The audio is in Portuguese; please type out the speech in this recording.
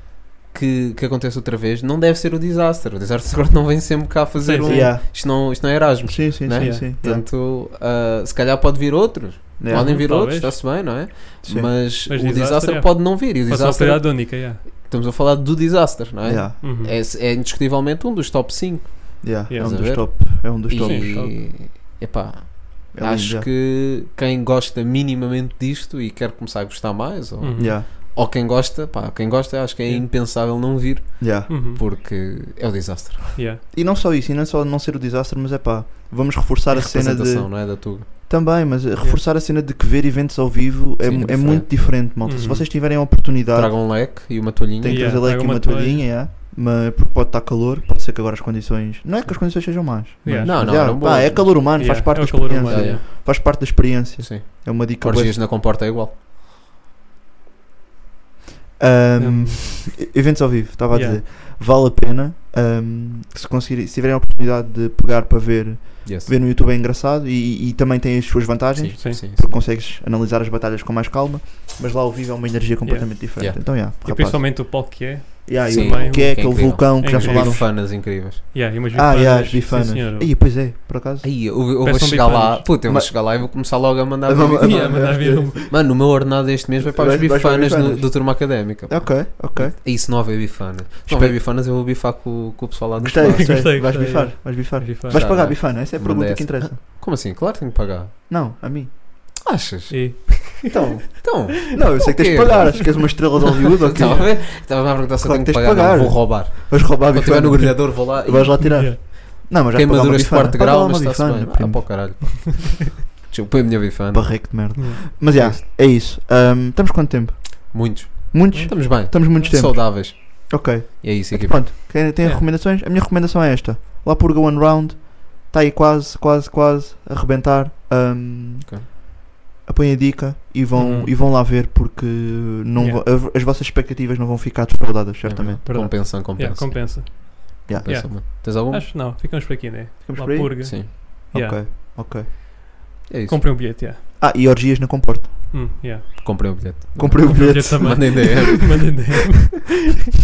que, que aconteça outra vez, não deve ser o desastre. O desastre agora não vem sempre cá fazer Sim, um. sim. Yeah. Isto, não, isto não é Erasmus. Sim, sim, Né? sim, Yeah. sim. yeah. Portanto, ah, se calhar pode vir outros. Yeah. Podem vir Talvez. outros, está-se bem, não é? Sim. Mas, Mas o desastre, desastre é. pode não vir. E o Passou a desastre, oportunidade única, yeah. estamos a falar do desastre, não é? Yeah, Uhum. É, é indiscutivelmente um dos top 5. yeah, É Yeah. um Estás a dos ver? top. É um dos e, top. Sim, top. epá, É um acho dos- que quem gosta minimamente disto e quer começar a gostar mais, ou, Uhum. Yeah. ou quem gosta, pá, quem gosta, acho que é Yeah. impensável não vir. Yeah. Uhum. porque é o desastre. Yeah. E não só isso, e não só não ser o desastre, mas é pá, vamos reforçar a, Tá cena de. representação, não é da Tuga. Também, mas eh, reforçar a cena de que ver eventos ao vivo é, Sim, mu- é diferente. muito diferente, malta. Se Uhum. vocês tiverem a oportunidade, Traga um leque e uma toalhinha. tem que Yeah, trazer lá aqui traga uma uma toalhinha, yeah, mas porque pode estar calor, pode ser que agora as condições. Não é que as condições sejam más. Yeah. Não, mas, não, yeah, eram pá, boas. é calor humano, Yeah, faz parte é da o calor experiência. humano. Yeah, yeah. Faz parte da experiência. Sim. É uma dica boa. Orgias na comporta é igual. Ahm, Eventos ao vivo, estava a Yeah. dizer. Vale a pena. ahm, se, conseguirem, se tiverem a oportunidade de pegar para ver, Yes. ver no YouTube é engraçado e, e também tem as suas vantagens. Sim, sim, sim. Porque consegues analisar as batalhas com mais calma, mas lá ao vivo é uma energia completamente diferente. Yeah. Então, yeah, E rapaz. principalmente o palco que é. Yeah, e Sim, o que é é aquele incrível. vulcão que É já incrível. falámos? bifanas incríveis. Yeah, e umas Ah, bifanas. yeah, as Sim, bifanas. senhora. Aí, pois é, por acaso. Aí, eu, eu vou um Peçam chegar lá, bifanas. puta, eu Ma- vou chegar lá e vou começar logo a mandar Vamos- vir- Yeah, mandar vir um- Mano, o meu ordenado este mês vai para Vai- as vai para bifanas bifanas. do, do turma académica. pá. Ok, Ah, ok. É isso, não houver bifanas. Se não Espero- houver bifanas, eu vou bifar com, com o pessoal lá do Gostei, espaço. gostei. Gostei, Vais gostei. bifar, vais bifar. Bifar. Vais Tá, pagar a tá. bifana? Essa é a Manda pergunta essa. que interessa. Como assim? Claro que tenho que pagar. Não, a mim. Achas? E- Então, Então, não, eu sei que tens de Porquê? pagar. Acho que és uma estrela de Hollywood ou quê? estava a ver? Estava a perguntar se eu Claro que tens tenho que de pagar. pagar. Não, vou roubar. Vais roubar a Quando estiver bifana. no grelhador, vou lá. e- Vais lá tirar. Yeah. Não, mas já pagar uma Queimaduras de bifana. quarto Paga lá grau, uma mas está-se bifana, bem. Ah, primo. para o caralho. pá. Deixa eu pôr a minha bifana. Barreco de merda. Yeah. Mas já, é isso. Ahm, estamos quanto tempo? Muitos. Muitos? Estamos bem. Estamos muitos tempos. Saudáveis. Ok. E é isso, equipa. Pronto, quem tem É. recomendações? A minha recomendação é esta. Lá purga One Round. Está aí quase, quase, quase a arrebentar. Ahm, Ok. Apoiem a dica e vão, Uhum. e vão lá ver porque não Yeah. vo- as vossas expectativas não vão ficar defraudadas, certamente. Perdão. Compensa, Yeah, compensa. compensa. Compensa, Yeah. mano. Tens algum? Acho que não, ficamos por aqui, né? Ficamos Lá por aí? purga. Sim. Yeah. Ok, ok. É isso. Comprei um bilhete, yeah. Ah, e orgias na Comporta. Hum, yeah. Comprei o bilhete. Comprei o Comprei um bilhete. também. Mandem DM. Mandem DM.